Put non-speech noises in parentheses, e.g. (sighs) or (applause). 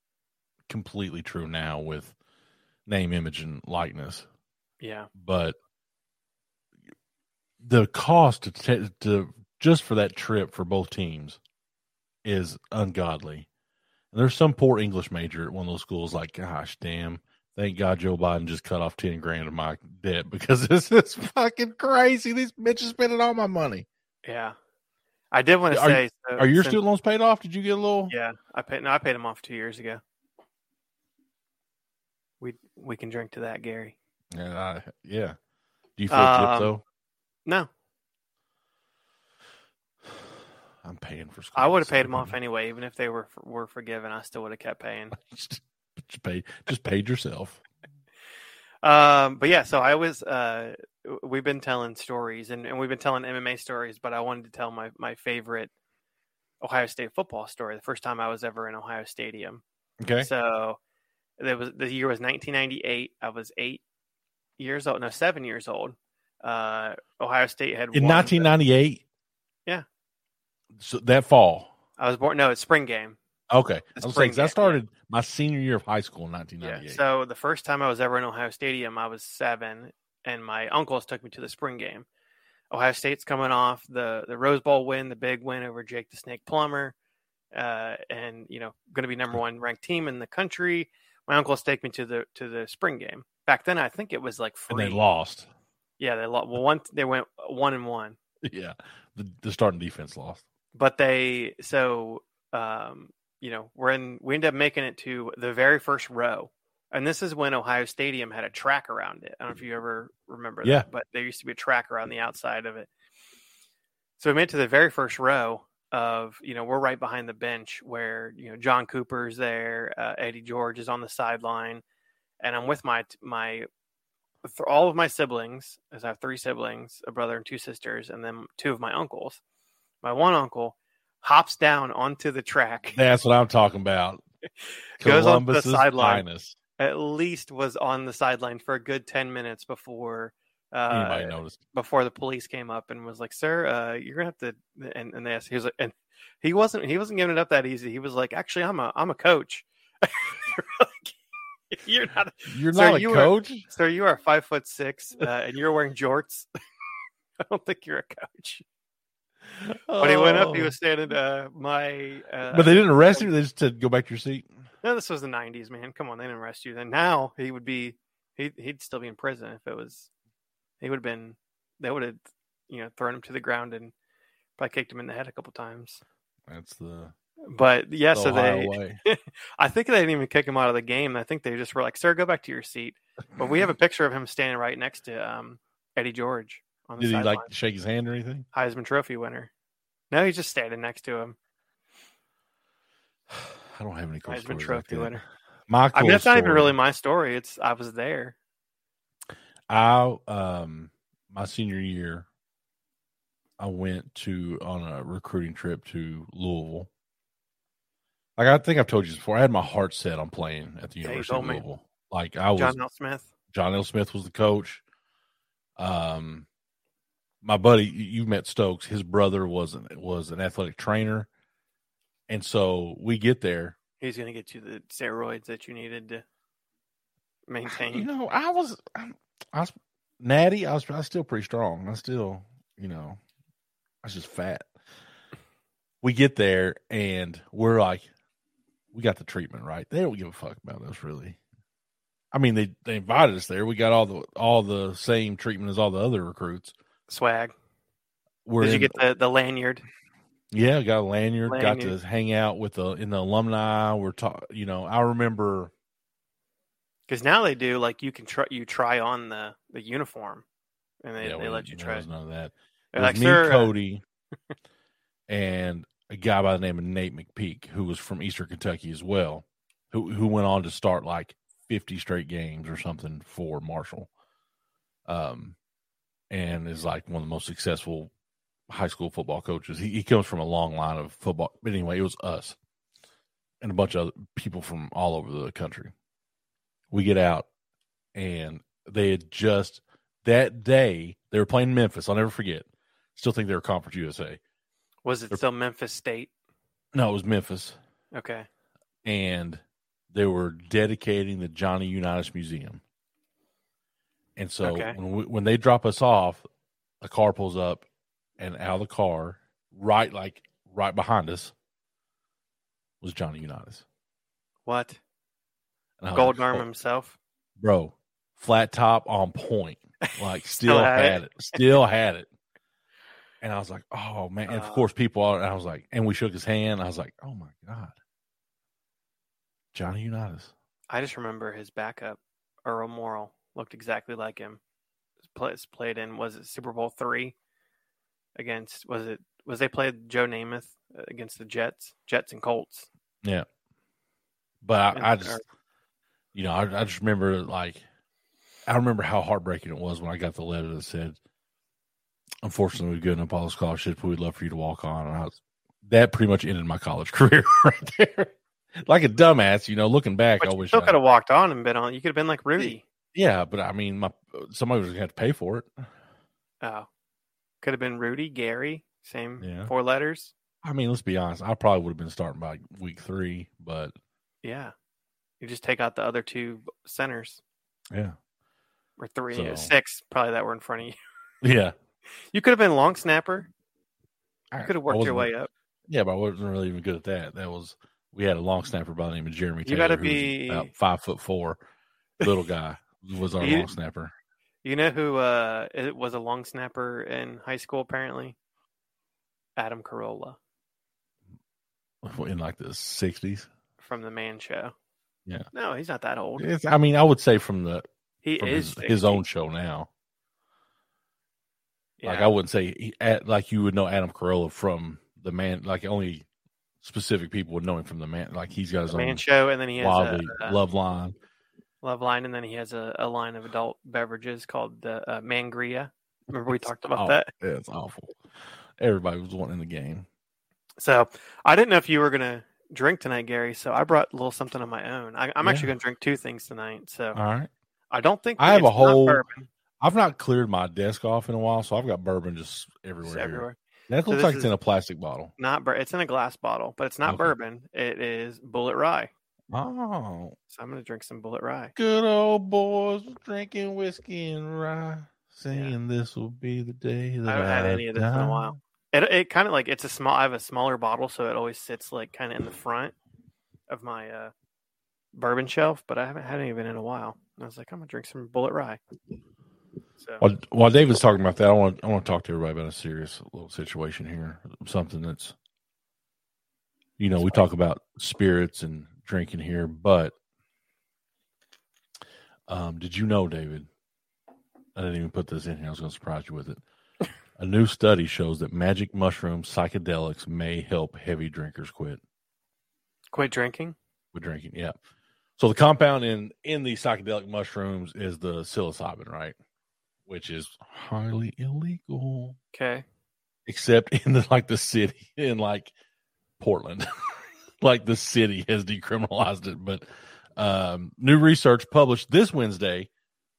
completely true now with name, image, and likeness, yeah, but the cost to ta to just for that trip for both teams is ungodly. And there's some poor English major at one of those schools like, gosh, damn, thank God Joe Biden just cut off ten grand of my debt because (laughs) this is fucking crazy. These bitches spending all my money. yeah. I did want to Are- say, so Are your since- student loans paid off? Did you get a little? Yeah, I paid. No, I paid them off two years ago. We we can drink to that, Gary. Yeah. I, yeah. Do you feel Um, gypped though? No, I'm paying for school. I would have paid (laughs) them off anyway, even if they were were forgiven. I still would have kept paying. just, just paid. Just paid yourself. Um, but yeah, so I was uh, we've been telling stories and, and we've been telling MMA stories, but I wanted to tell my my favorite Ohio State football story. The first time I was ever in Ohio Stadium. Okay. So there was the year was 1998. I was eight years old, no, seven years old. Uh, Ohio State had In won the- 1998. Yeah. So that fall. I was born. No, it's spring game. Okay. It's I was saying spring 'cause I game, yeah. started my senior year of high school in Yeah. 1998. So the first time I was ever in Ohio Stadium, I was seven, and my uncles took me to the spring game. Ohio State's coming off the the Rose Bowl win, the big win over Jake the Snake Plummer, uh, and you know going to be number one ranked team in the country. My uncles take me to the to the spring game. Back then, I think it was like and free. they lost. (laughs) Yeah, they lost. Well, one they went one and one, Yeah. The, the starting defense (laughs) lost. but they so um, you know we're in we end up making it to the very first row and this is when ohio stadium had a track around it i don't know if you ever remember Yeah. that but there used to be a track around the outside of it so we made it to the very first row of you know we're right behind the bench where you know john cooper's there uh, eddie george is on the sideline and i'm with my my th- all of my siblings as i have three siblings a brother and two sisters and then two of my uncles my one uncle hops down onto the track That's what I'm talking about. Goes on the Columbus's sideline. finest. (laughs) at least was on the sideline for a good 10 minutes before Anybody uh, noticed? before the police came up and was like sir uh, you're gonna have to and, and they asked he was like and he wasn't he wasn't giving it up that easy he was like actually i'm a i'm a coach (laughs) you're not You're Sir, not a you were- coach. sir you are five foot six uh, and you're wearing jorts (laughs) i don't think you're a coach (laughs) when he went up he Oh. was standing uh my uh, But they didn't arrest him. They just said, "Go back to your seat." No, (laughs) this was the '90s, man. Come on, they didn't arrest you. Then now he would be, he he'd still be in prison if it was. He would have been. They would have, you know, thrown him to the ground and probably kicked him in the head a couple times. That's the But yeah, so Ohio they. way. I think they didn't even kick him out of the game. I think they just were like, "Sir, go back to your seat." But we have a picture of him standing right next to um, Eddie George on the Did he sideline, like shake his hand or anything? (sighs) Heisman Trophy winner. No, he's just standing next to him, I don't have any cool Heisman stories Trophy like that. winner. My I mean, cool that's not even story- really my story. It's I was there. I um my senior year, I went to on a recruiting trip to Louisville. Like I think I've told you this before, I had my heart set on playing at the Yeah, you University told of me. Louisville. Like I was John L. Smith. John L. Smith was the coach. Um, my buddy, you you met Stokes. His brother was an, was an athletic trainer, and so we get there. He's going to get you the steroids that you needed to You maintain. know, I was, I'm- I was natty. I was, I was still pretty strong. I still, you know, I was just fat. We get there and we're like, we got the treatment right. They don't give a fuck about us, really. I mean, they they invited us there. We got all the all the same treatment as all the other recruits. Swag. We're Did you in- get the, the lanyard? Yeah, got a lanyard, got Lanyard. to hang out with the in the alumni. We're talking, you know, I remember Because now they do like you can try you try on the the uniform, and they, yeah, they we let didn't- there you try. was it. none of that. It They're was like, me, sir, uh, Cody, (laughs) and a guy by the name of Nate McPeak, who was from Eastern Kentucky as well, who who went on to start like fifty straight games or something for Marshall, um, and is like one of the most successful high school football coaches. He, he comes from a long line of football, but anyway, it was us and a bunch of other people from all over the country. We get out, and they had just that day they were playing Memphis. I'll never forget. Still think they were Conference USA. was it still Memphis State? No, it was Memphis, Okay, and they were dedicating the Johnny Unitas Museum. And so Okay. when we, when they drop us off, a car pulls up, and out of the car, right like right behind us, was Johnny Unitas. what And I was Gold like, "Oh, Arm himself? bro, flat top on point. Like still, (laughs) Still had had, it. Still had it. And I was like, oh man. And of Uh. course people are, and I was like, and we shook his hand. I was like, oh my God. Johnny Unitas. I just remember his backup, Earl Morrill, looked exactly like him. His pla- his Played in was it Super Bowl three against was it was they played Joe Namath uh, against the Jets, Jets and Colts. But And- I, I just or- you know, I, I just remember like I remember how heartbreaking it was when I got the letter that said, Unfortunately we've given up all the scholarships, but we'd love for you to walk on. And I was that pretty much ended my college (laughs) career right there. Like a dumbass, you know, looking back, But I you wish still I- could have walked on and been on. You could have been like Rudy. Yeah, but I mean, my somebody was gonna have to pay for it. Oh, could have been Rudy, Gary, same Yeah. four letters. I mean, let's be honest. I probably would have been starting by week three, but (laughs) Yeah, you just take out the other two centers yeah, or three, So- uh, six probably that were in front of you. (laughs) yeah. You could have been long snapper. You could have I worked your wasn't- way up. Yeah, but I wasn't really even good at that. That was we had a long snapper by the name of Jeremy. You Taylor, gotta who was be- about five foot four, little guy was our (laughs) You- long snapper. (laughs) You know who uh it was a long snapper in high school apparently? Adam Carolla In like the sixties, from the Man Show. Yeah. No, he's not that old. I mean, I would say from the He from is his, his 60. own show now. Like Yeah. I wouldn't say he, at, like you would know Adam Carolla from the man. Like only specific people would know him from the man. Like he's got his The own Man Show and then he has wildly a, a love line. love line and then he has a, a line of adult beverages called the uh, Mangria. Remember we talked about Oh. that? Yeah, it's awful. Everybody was wanting the game. So I didn't know if you were gonna drink tonight, Gary, so I brought a little something of my own. I, I'm actually gonna drink two things tonight. So All right. I don't think Uh, I have a it's not whole bourbon. I've not cleared my desk off in a while, so I've got bourbon just everywhere. It's here. everywhere. That So looks this like it's is- in a plastic bottle. Not bur- it's in a glass bottle, but it's not Okay. bourbon. It is bullet rye. Oh, So I'm gonna drink some bullet rye. good old boys drinking whiskey and rye, saying this will be the day that I haven't had any of this in die." a while. It it kind of like it's a small. I have a smaller bottle, so it always sits like kind of in the front of my uh, bourbon shelf. But I haven't had any of it in a while. And I was like, I'm gonna drink some bullet rye. So While, while David's talking about that, I want I want to talk to everybody about a serious little situation here. Something that's, you know, we talk about spirits and drinking here, but um, did you know, David? I didn't even put this in here. I was going to surprise you with it. A new study shows that magic mushroom psychedelics may help heavy drinkers quit quit drinking. with drinking. Yeah. So the compound in in these psychedelic mushrooms is the psilocybin, right? Which is highly illegal, Okay, (laughs) except in the, like the city in like Portland. (laughs) like the city has decriminalized it. But um, new research published this Wednesday,